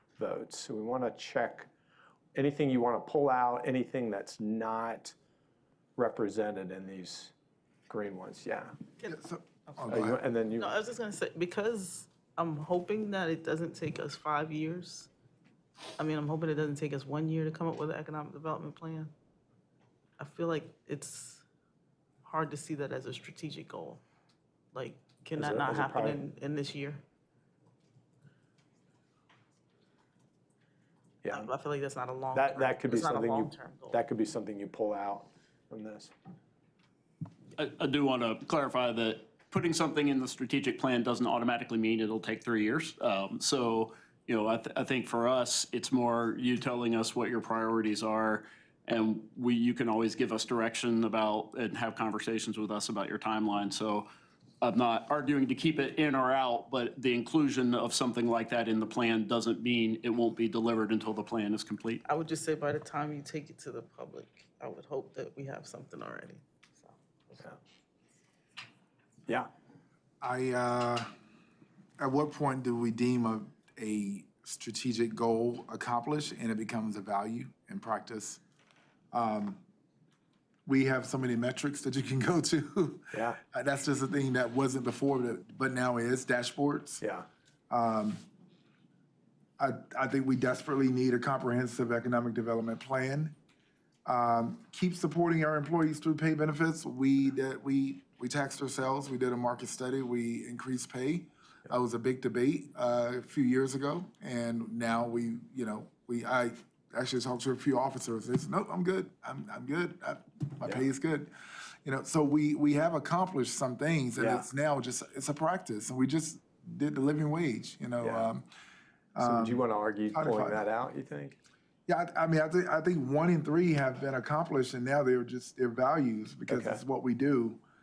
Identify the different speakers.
Speaker 1: votes. So we want to check anything you want to pull out, anything that's not represented in these green ones, yeah. Uh, you- And then you,
Speaker 2: No, I was just gonna say, because I'm hoping that it doesn't take us five years. I mean, I'm hoping it doesn't take us one year to come up with an economic development plan. I feel like it's hard to see that as a strategic goal. Like, can
Speaker 1: As
Speaker 2: that
Speaker 1: a-
Speaker 2: not
Speaker 1: as a
Speaker 2: happen
Speaker 1: prior-
Speaker 2: in, in this year? I
Speaker 1: yeah,
Speaker 2: I feel like that's not a long.
Speaker 1: that, that could be something you,
Speaker 2: It's not a long-term goal.
Speaker 1: that could be something you pull out from this.
Speaker 3: I, I do want to clarify that putting something in the strategic plan doesn't automatically mean it'll take three years. Um, so, you know, I, th- I think for us, it's more you telling us what your priorities are. And we, you can always give us direction about and have conversations with us about your timeline. So I'm not arguing to keep it in or out, but the inclusion of something like that in the plan doesn't mean it won't be delivered until the plan is complete.
Speaker 2: I would just say by the time you take it to the public, I would hope that we have something already, so.
Speaker 1: Yeah,
Speaker 4: I, uh, at what point do we deem a, a strategic goal accomplished and it becomes a value in practice? Um, We have so many metrics that you can go to.
Speaker 1: Yeah.
Speaker 4: Uh, That's just a thing that wasn't before, but- but now is dashboards.
Speaker 1: yeah,
Speaker 4: I, I think we desperately need a comprehensive economic development plan. Um, keep supporting our employees through pay benefits. We did, we, we taxed ourselves. We did a market study. We increased pay. That was a big debate uh, a few years ago, and now we, you know, we I actually talked to a few officers. They said, "Nope, I'm good. I'm I'm good. I, my pay is good." You know, so we we have accomplished some things, and
Speaker 1: Yeah.
Speaker 4: it's now just it's a practice, and we just did the living wage. You know.
Speaker 1: Yeah.
Speaker 4: Um,
Speaker 1: so do you want to argue pulling
Speaker 4: codified.
Speaker 1: that out, you think?
Speaker 4: yeah, I, I mean, I think I think one and three have been accomplished, and now they're just their values because
Speaker 1: Okay.
Speaker 4: it's what we do.